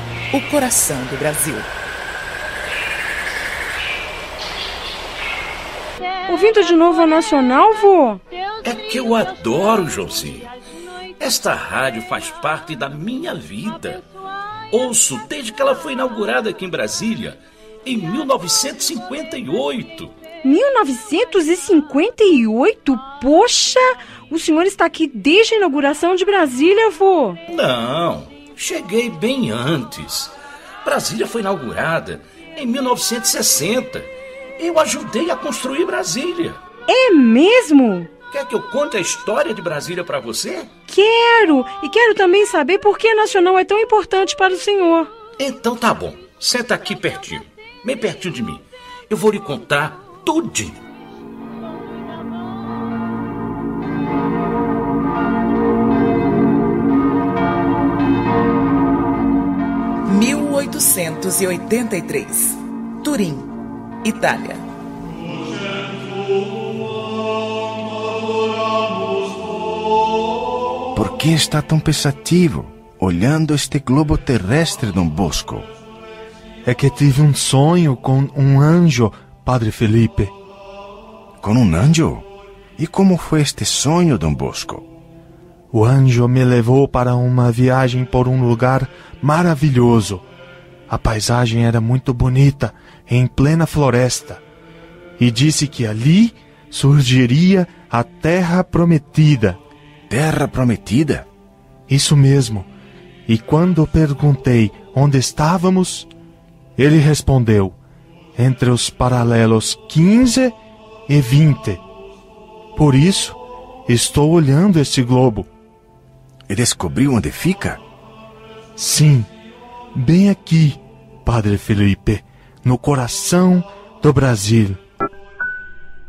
o coração do Brasil. Ouvindo de novo a Nacional, vô? É que eu adoro, Josi. Esta rádio faz parte da minha vida. Ouço desde que ela foi inaugurada aqui em Brasília, em 1958. 1958? Poxa, o senhor está aqui desde a inauguração de Brasília, vô? Não, cheguei bem antes. Brasília foi inaugurada em 1960. Eu ajudei a construir Brasília. É mesmo? Quer que eu conte a história de Brasília para você? Quero! E quero também saber por que a Nacional é tão importante para o senhor. Então tá bom. Senta aqui pertinho, bem pertinho de mim. Eu vou lhe contar tudinho. Mil oitocentos e oitenta e três, Turim, Itália. Por que está tão pensativo, olhando este globo terrestre, Dom Bosco? É que tive um sonho com um anjo, Padre Felipe. Com um anjo? E como foi este sonho, Dom Bosco? O anjo me levou para uma viagem por um lugar maravilhoso. A paisagem era muito bonita, em plena floresta, e disse que ali surgiria a Terra Prometida. Terra Prometida? Isso mesmo. E quando perguntei onde estávamos, ele respondeu: entre os paralelos 15 e 20. Por isso, estou olhando este globo. E descobriu onde fica? Sim, bem aqui, Padre Felipe, no coração do Brasil.